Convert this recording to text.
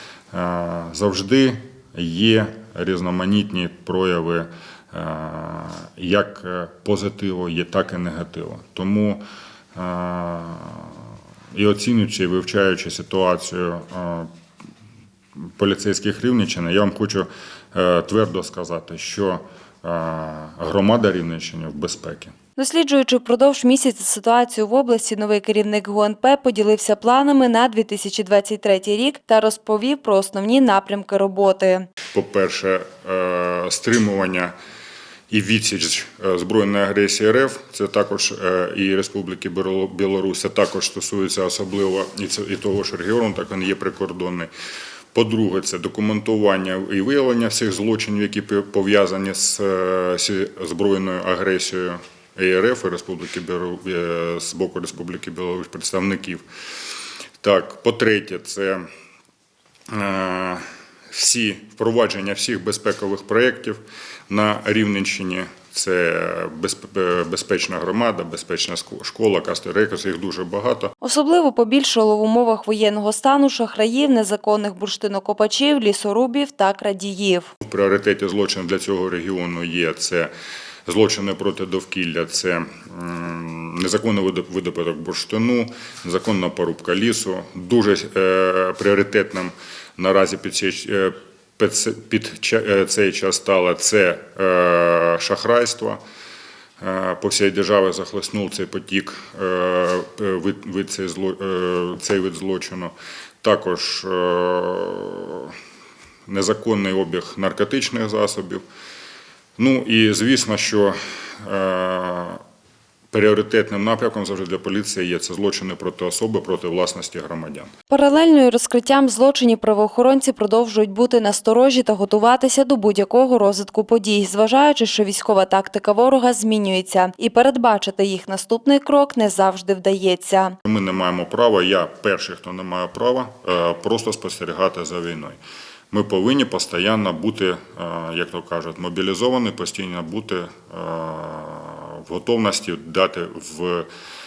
Е, Завжди є різноманітні прояви е, як е, позитиву, так і негативу. Тому і оцінюючи, і вивчаючи ситуацію поліцейських Рівненщини, я вам хочу твердо сказати, що громада Рівненщини в безпеці. Досліджуючи впродовж місяця ситуацію в області, новий керівник ГУНП поділився планами на 2023 рік та розповів про основні напрямки роботи. По-перше, е, стримування і відсіч е, збройної агресії РФ, це також е, і Республіки Біло- Білорусь, це також стосується особливо і того ж регіону, так він є прикордонний. По-друге, це документування і виявлення всіх злочинів, які пов'язані з, е, збройною агресією РФ і Республіки Білорусь, з боку Республіки Білорусь представників. Так, по-третє, це е, всі впровадження всіх безпекових проєктів на Рівненщині. Це е, безпечна громада, безпечна школа, кастер рекордс, їх дуже багато. Особливо побільшало в умовах воєнного стану шахраїв, незаконних бурштинокопачів, лісорубів та крадіїв. В пріоритеті злочин для цього регіону є це злочини проти довкілля, це незаконний видоб- видобуток бурштину, незаконна порубка лісу. Дуже е, пріоритетним наразі під е, цей час стало це е, шахрайство. Е, По всій державі захлеснув цей потік, вид цей, зло, цей вид злочину. Також незаконний обіг наркотичних засобів. Ну і звісно, що пріоритетним напрямком завжди для поліції є це злочини проти особи, проти власності громадян. Паралельно із розкриттям злочинів правоохоронці продовжують бути насторожі та готуватися до будь-якого розвитку подій, зважаючи, що військова тактика ворога змінюється, і передбачити їх наступний крок не завжди вдається. Ми не маємо права, я перший, хто не має права, е, просто спостерігати за війною. Ми повинні постійно бути, е, як то кажуть, мобілізовані, постійно бути е, готовності дати в